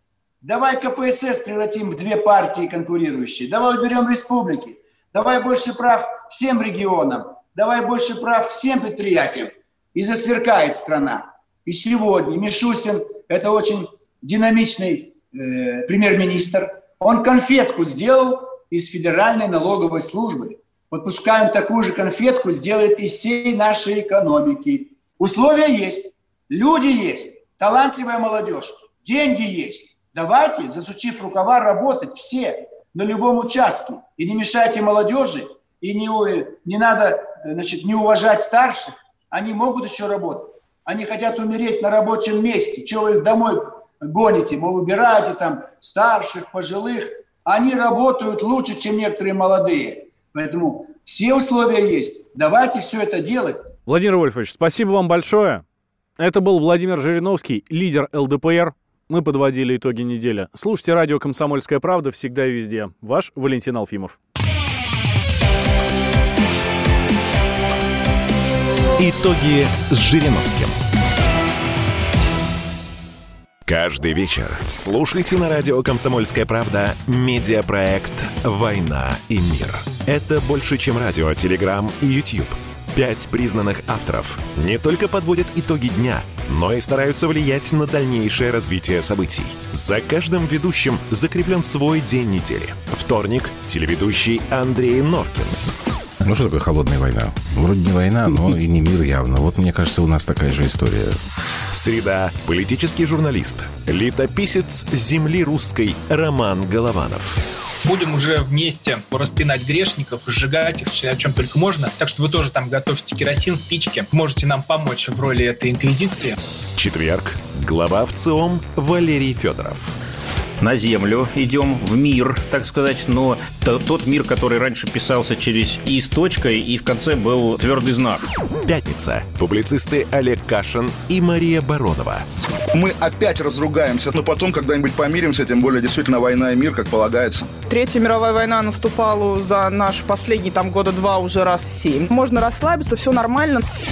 Давай КПСС превратим в две партии конкурирующие. Давай уберем республики. Давай больше прав всем регионам. Давай больше прав всем предприятиям. И засверкает страна. И сегодня Мишустин, это очень динамичный э, премьер-министр, он конфетку сделал из Федеральной налоговой службы. Вот пускай он такую же конфетку сделает из всей нашей экономики. Условия есть, люди есть, талантливая молодежь, деньги есть. Давайте, засучив рукава, работать все на любом участке. И не мешайте молодежи, и не, не надо значит, не уважать старших. Они могут еще работать. Они хотят умереть на рабочем месте. Чего вы их домой гоните? Мол, убирайте там старших, пожилых. Они работают лучше, чем некоторые молодые. Поэтому все условия есть. Давайте все это делать. Владимир Вольфович, спасибо вам большое. Это был Владимир Жириновский, лидер ЛДПР. Мы подводили итоги недели. Слушайте радио «Комсомольская правда» всегда и везде. Ваш Валентин Алфимов. Итоги с Жириновским. Каждый вечер слушайте на радио «Комсомольская правда» медиапроект «Война и мир». Это больше, чем радио, телеграм и YouTube. Пять признанных авторов не только подводят итоги дня, но и стараются влиять на дальнейшее развитие событий. За каждым ведущим закреплен свой день недели. Вторник – телеведущий Андрей Норкин. Ну что такое холодная война? Вроде не война, но и не мир явно. Вот мне кажется, у нас такая же история. Среда. Политический журналист. Летописец земли русской Роман Голованов. Будем уже вместе распинать грешников, сжигать их, о чем только можно. Так что вы тоже там готовьте керосин, спички. Можете нам помочь в роли этой инквизиции. Четверг. Глава ВЦИОМ Валерий Федоров. На землю, идем в мир, так сказать, но т- тот мир, который раньше писался через «и» с точкой, и в конце был твердый знак. Пятница. Публицисты Олег Кашин и Мария Баронова. Мы опять разругаемся, но потом когда-нибудь помиримся, тем более действительно война и мир, как полагается. Третья мировая война наступала за наш последний там года два уже раз семь. Можно расслабиться, все нормально.